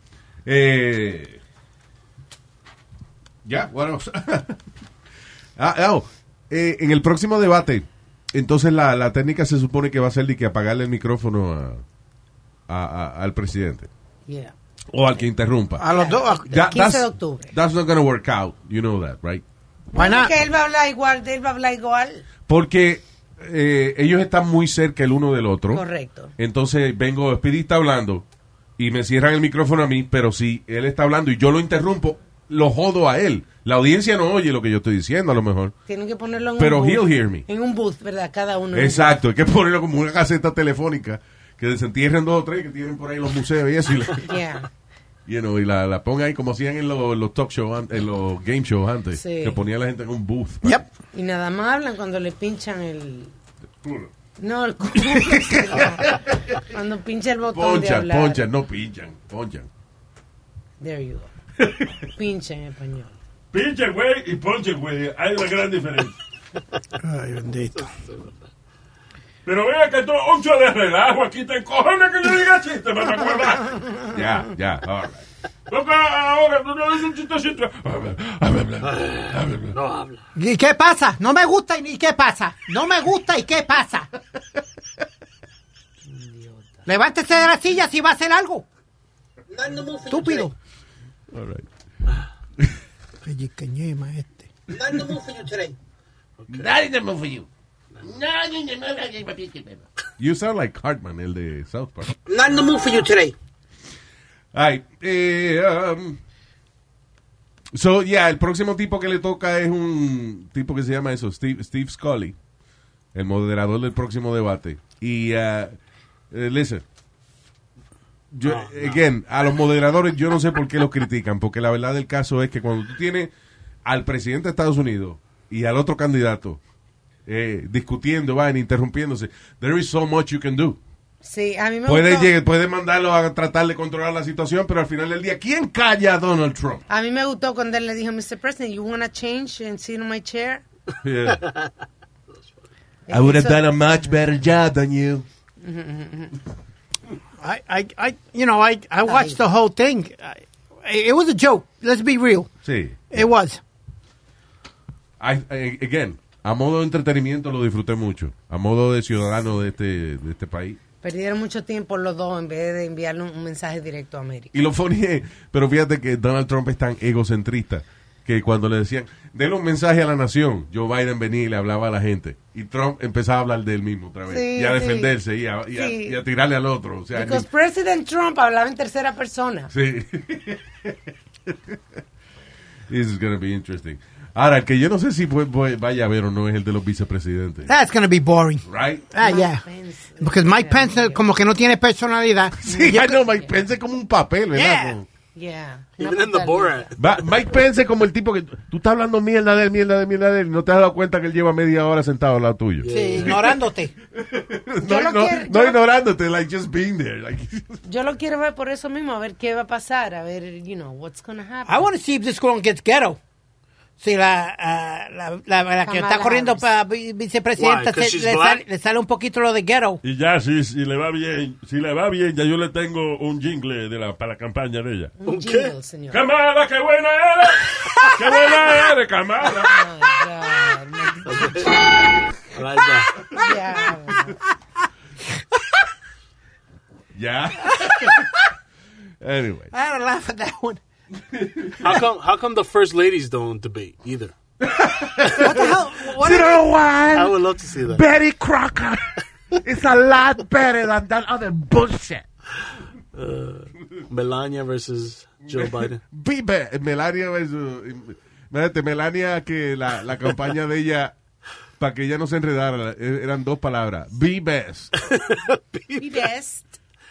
Eh, ya, what else? ah, oh, eh, en el próximo debate, entonces la, la técnica se supone que va a ser de que apagarle el micrófono a- a- a- al presidente Yeah. o al que interrumpa. A los dos. El That- 15 de that's- octubre. That's not going to work out. You know that, right? Porque él va a hablar igual, de él va a hablar igual. Porque eh, ellos están muy cerca el uno del otro. Correcto. Entonces vengo, Speedy está hablando y me cierran el micrófono a mí, pero si él está hablando y yo lo interrumpo, lo jodo a él. La audiencia no oye lo que yo estoy diciendo a lo mejor. Tienen que ponerlo en Pero un booth. he'll hear me. En un booth, ¿verdad? Cada uno. Exacto, hay que ponerlo como una caseta telefónica que desentierren dos o tres que tienen por ahí los museos y eso. Y, la, Yeah. you know, y la, la ponga ahí como hacían en los, los talk shows, an- en los game shows antes, Sí. que ponía la gente en un booth. Y nada más hablan cuando le pinchan el... Culo. No, el culo. señor. cuando pincha el botón de Ponchan, hablar. ponchan, no pinchan, ponchan. There you go. Pincha en español. Pinche güey y ponche güey. Hay una gran diferencia. Ay, bendito. Pero vea que tú, ocho de relajo, aquí te cojones que yo diga chiste, me acuerdas. Ya, ya, all right. Porque ahora tú no dices un chistecito. No habla. ¿Y qué pasa? No me gusta y y qué pasa. No me gusta y qué pasa. Levántese de la silla si va a hacer Oh. algo. Estúpido. All right. Pellicañema este. Not the move for you today. Not in the mood for you. Not in the move You sound like Cartman, el de South Park. Not in the move for you today. Ay, eh, um, so, yeah, el próximo tipo que le toca es un tipo que se llama eso, Steve, Steve Scully, el moderador del próximo debate. Y, uh, eh, listen, yo, again, a los moderadores yo no sé por qué los critican, porque la verdad del caso es que cuando tú tienes al presidente de Estados Unidos y al otro candidato eh, discutiendo, van interrumpiéndose, there is so much you can do. Sí, a mí me Puede, gustó. llegar- puede mandarlo a tratar de controlar la situación, pero al final del día, ¿quién calla a Donald Trump? A mí me gustó cuando él le dijo, Mr. President, you wanna change and sit on my chair? I would have done a much better job than you. I, I, I, you know, I, I watched the whole thing. I, it was a joke. Let's be real. Sí. It was. I- I- again, a modo de entretenimiento lo disfruté mucho. A modo de ciudadano de este, de este país. Perdieron mucho tiempo los dos en vez de enviarle un, un mensaje directo a América. Y lo funny es, pero fíjate que Donald Trump es tan egocentrista que cuando le decían, denle un mensaje a la nación, Joe Biden venía y le hablaba a la gente. Y Trump empezaba a hablar de él mismo otra vez. Sí, y a sí. defenderse y a, y a- Sí. y a tirarle al otro. O sea, ni- Because President Trump hablaba en tercera persona. Sí. This is gonna be interesting. Ahora, el que yo no sé si fue- fue- vaya a ver o no es el de los vicepresidentes. That's going to be boring. Right? Ah, yeah. Because Mike Pence eh, como que no tiene personalidad. Sí, I know, Mike Pence es como un papel, ¿verdad? Como- Yeah. Even in the Borat. Va- Mike Pence es como el tipo que tú estás hablando mierda de él, mierda de él, mierda de él, y no te has dado cuenta que él lleva media hora sentado al lado tuyo. Sí, ignorándote. No, lo no- no quiero- yo lo- ignorándote, like just being there. like- Yo lo quiero ver por eso mismo, a ver qué va a pasar, a ver, you know, what's gonna happen. I want to see if this girl gets ghetto. si la, ah, la, la- la que Kamala está corriendo para Why? vi- vicepresidenta 'Cause se- she's le, black? sale, le sale un poquito lo de ghetto. Y ya, si, si le va bien, si le va bien, ya yo le tengo un jingle de la, para la campaña de ella. Mm. Un jingle, señor. Camara, qué buena eres. qué buena eres, Camara. Ya. anyway. I don't laugh at that one. How come? How come the first ladies don't debate either? What you know why? I would love to see that. Betty Crocker is a lot better than that other bullshit. Uh, Melania versus Joe Biden. Vive. Melania versus- Imagínate, Melania, que la, la campaña de ella, para que ella no se enredara, eh, eran dos palabras. Be best. Be best.